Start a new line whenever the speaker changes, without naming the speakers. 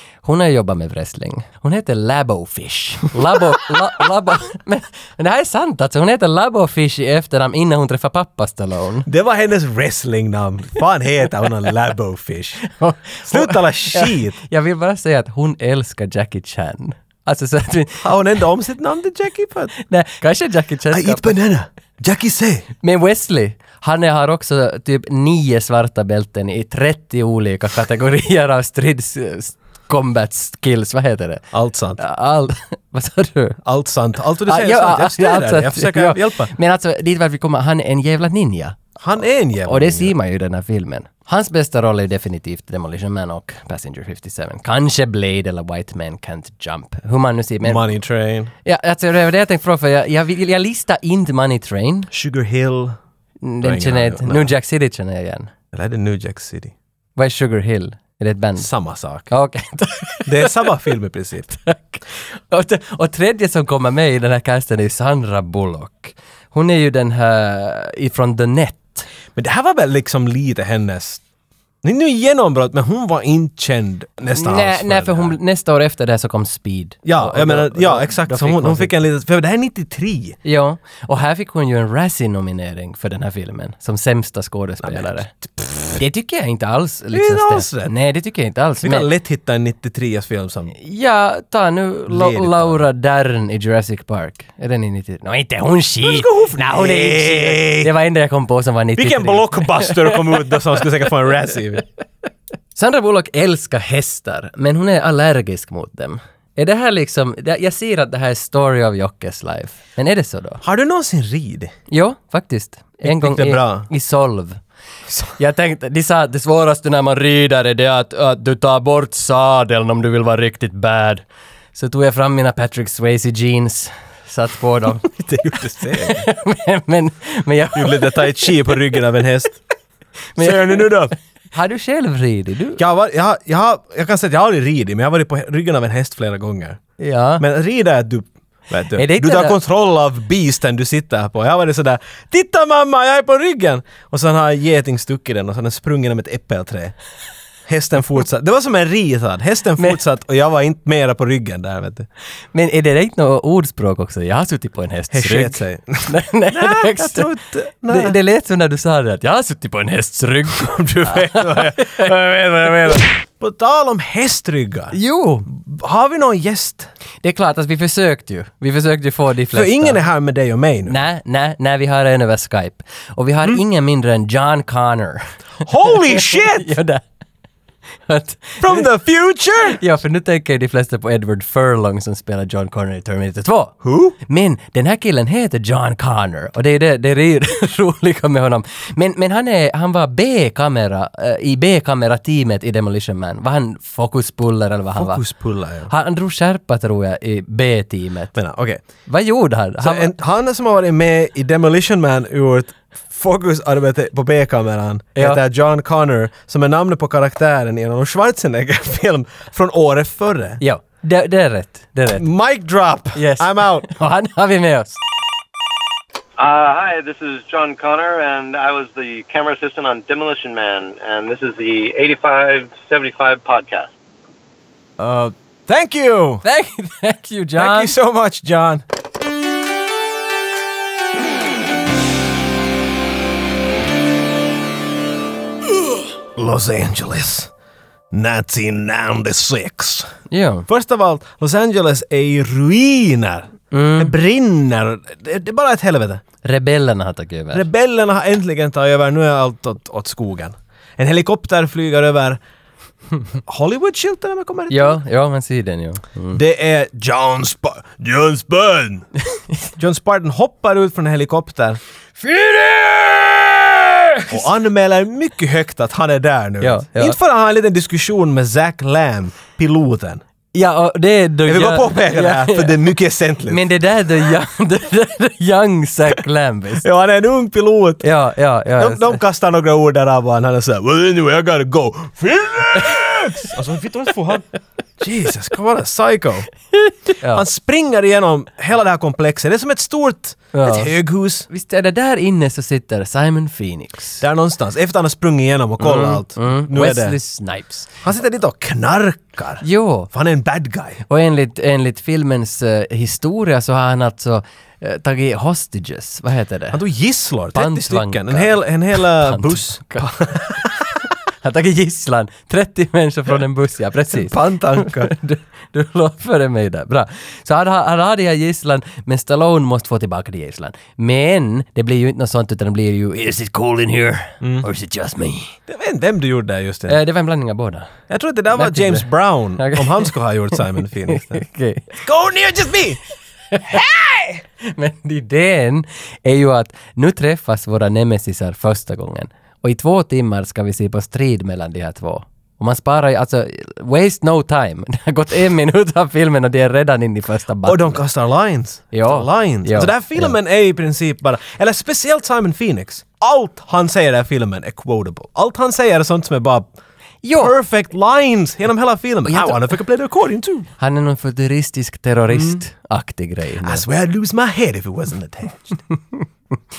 Hon har jobbat med wrestling. Hon heter Labofish. Labo, la, labo. Men, men det här är sant alltså. Hon heter Labofish i efternamn innan hon träffar pappa Stallone.
Det var hennes wrestlingnamn. Fan heter hon en Labofish? Sluta alla shit!
Jag vill bara säga att hon älskar Jackie Chan. Alltså så att vi...
Har hon ändå om sitt namn till Jackie för att... Ah,
Nej, kanske Jackie Chan ska...
banana! Jackie say!
Men Wesley, han är- har också typ nio svarta bälten i 30 olika kategorier av strids... combat skills, vad heter det?
Allt sant.
All... Vad sa du?
Allt sant. Allt vad du
Ah,
säger
ja,
är sant.
ah,
Jag stöder
alltså
dig. Jag
att-
försöker
ja.
hjälpa.
Men alltså, dit vart vi kommer, han är en jävla ninja.
Han är en jävla
Och det
ninja.
ser man ju i den här filmen. Hans bästa roll är definitivt Demolition Man och Passenger 57. Kanske Blade eller White Man Can't Jump. Hur man nu ser men...
Money Train,
Ja, alltså, det var det jag tänkte fråga, för jag, jag, vill- jag listar inte Money Train.
Sugar Hill. har
Den
ingen
känner jag inte.
aning om.
New Jack City känner jag igen.
Eller är det New Jack City?
Vad är Sugar Hill? Är det ett band?
Samma sak.
Ja, Okej,
Det är samma film i princip.
tack. Och, t- och tredje som kommer med i den här casten är ju Sandra Bullock. Hon är ju den här eh, ifrån The Net.
Men det här var väl liksom lite hennes... Nu nu genombrott, men hon var inte känd nästan alls.
Nej, nej, för
den
hon,
här.
nästa år efter det här så kom Speed.
Ja,
Och- och
jag menar,
då- då-
ja exakt.
då
så hon, hon
sin-
fick en liten... För det här är 93.
Ja, och här fick hon ju en Razzie-nominering för den här filmen, som sämsta skådespelare. det tycker jag inte alls. Liksom,
inte
stämmer.
alls rätt.
Nej, det tycker jag inte alls.
Vi
men-
kan lätt hitta en 93-film som...
Ja, ta nu La-
Ledigt,
Laura Dern i Jurassic Park. Är den i 90? Nej, inte hon
Vad
shit!
ska hon för-
Nej, hon är inte
Nej.
shit. Det var enda jag kom på som var 93.
Vilken blockbuster kom ut då som skulle säkert få en Razzie?
Sandra Bullock älskar hästar, men hon är allergisk mot dem. Är det här liksom... det- Jag ser att det här är story of Jockes life. Men är det så då?
Har du någonsin ridit?
Jo, faktiskt. En gång
det
i,
bra.
i Solv. Jag tänkte, de sa att det svåraste när man rider är det att, att du tar bort sadeln om du vill vara riktigt bad. Så tog jag fram mina Patrick Swayze jeans, satt på dem.
Det gjorde du säkert.
men, men, men jag...
Gjorde lite tai chi på ryggen av en häst.
Men jag-
Ser ni nu då?
Har du själv ridit? Du?
Jag, var, jag, har- jag, har- jag kan säga att jag har aldrig ridit, men jag har varit på hä- ryggen av en häst flera gånger.
Ja.
Men rida är att du... Vet du,
Är det inte
du tar
det-
kontroll av beasten du sitter på. Jag har varit sådär ”Titta mamma, jag är på ryggen!” och sen har en geting stuckit den och sen har den sprungit genom ett äppelträd. Hästen fortsatt. Det var som en ritad. Hästen
Men-
fortsatt och jag var inte mera på ryggen där vet du.
Men är det inte något ordspråk också? Jag har suttit på en hästs
Häst
rygg.
sket sig.
nej, nej, det är
jag
extra-
tror inte- nej.
det, det lät som när du sa det att jag har suttit på en hästs rygg.
Du vet vad jag, jag vet vad jag menar. På tal om hästryggar.
jo!
Har vi någon gäst?
Det är klart att vi försökte ju. Vi försökte ju få de
För
flesta.
ingen är här med dig och mig nu.
Nej, nej, nej, vi har en över Skype. Och vi har
Mm.
ingen mindre än John Connor.
Holy shit!
ja, där. Att-
From the future!
Ja, för nu tänker de flesta på Edward Furlong som spelar John Connor i Terminator 2.
Who?
Men den här killen heter John Connor och det är det, det, är det roliga med honom. Men, men han, är, han var B-kamera, eh, i B-kamerateamet i Demolition Man. Var han fokuspuller eller vad han var?
Fokuspullar ja.
Han, han drog skärpa tror jag i B-teamet.
Men, okej.
Vad gjorde han?
Så
han var-
en, han som har varit med i Demolition Man gjort fokusarbete på B-kameran
Ja.
heter John Connor som är namnet på karaktären i en Arnold Schwarzenegger-film från året före.
Ja, det, det är rätt. Det är rätt.
Mic drop!
Yes.
I'm out!
Och han har vi med oss.
Uh, hi, this is John Connor, and I was the camera assistant on Demolition Man, and this is the 8575 podcast.
Uh, thank you!
Thank, thank you John.
Thank you so much John! Los Angeles 1996
Ja.
Först av allt, Los Angeles är i ruiner.
Mm.
Det brinner. Det, det är bara ett helvete.
Rebellerna har tagit över.
Rebellerna har äntligen tagit över. Nu är allt åt, åt skogen. En helikopter flyger över Hollywood-skylten om jag kommer rätt.
ja, ja, man ser den ju.
Det är John Spartan. John Spartan! John Spartan hoppar ut från en helikopter och anmäler mycket högt att han är där nu.
Ja, ja.
Inte för att han har en liten diskussion med Zach Lamb, piloten.
Ja, och det är då
Jag vill bara
jag-
påpeka det här,
Ja,
för det är mycket väsentligt.
Men det där är the young, det där är the young Zack Lambis.
Ja, han är en ung pilot.
Ja, ja, ja.
De, de kastar några ord där av honom. Han är såhär “Well anyway, I gotta go”. Felix! Alltså vet du får han... Jesus, kom on, psycho.
Ja.
Han springer igenom hela det här komplexet. Det är som ett stort,
Ja.
ett höghus.
Visst är det där inne så sitter Simon Phoenix.
Där någonstans, efter han har sprungit igenom och kollat allt. Mm, Nu
Wesley
är det.
Snipes.
Han sitter dit och knarkar.
Jo,
För han är en bad guy.
och enligt, enligt filmens eh, historia så har han alltså eh, tagit hostages, vad heter det?
Han tog gisslor, 30
Pantvankar.
stycken. En hel, en hel eh, buss.
Han har tagit gisslan, 30 människor från en buss, ja precis.
Pantankar.
Du, du låg före mig där, bra. Så han, har- han har de här gisslan, men Stallone måste få tillbaka de gisslan. Men det blir ju inte något sånt utan det blir ju “Is it cold in here? Or is it just me?”
Jag vet inte vem du gjorde där just det.
Eh, Det var en blandning av båda.
Jag tror att det där var James Brown,
Okej.
om han skulle ha gjort Simon Phoenix.
Okej.
Go near just me!
Men idén är ju att nu träffas våra nemesisar första gången och i två timmar ska vi se på strid mellan de här två. Och man sparar ju, alltså, waste no time. Det har gått en minut av filmen och de är redan inne i första
Och
battlet.
de kastar lines.
Ja.
Lines.
Ja.
Så den här filmen är i princip bara, eller speciellt Simon Phoenix. Allt han säger i den här filmen är quotable. Allt han säger är sånt som är bara
Ja.
perfect lines genom hela filmen. I wanna fucking play the accordion too.
Han är någon futuristisk terrorist-aktig grej.
I swear I'd lose my head if it wasn't attached.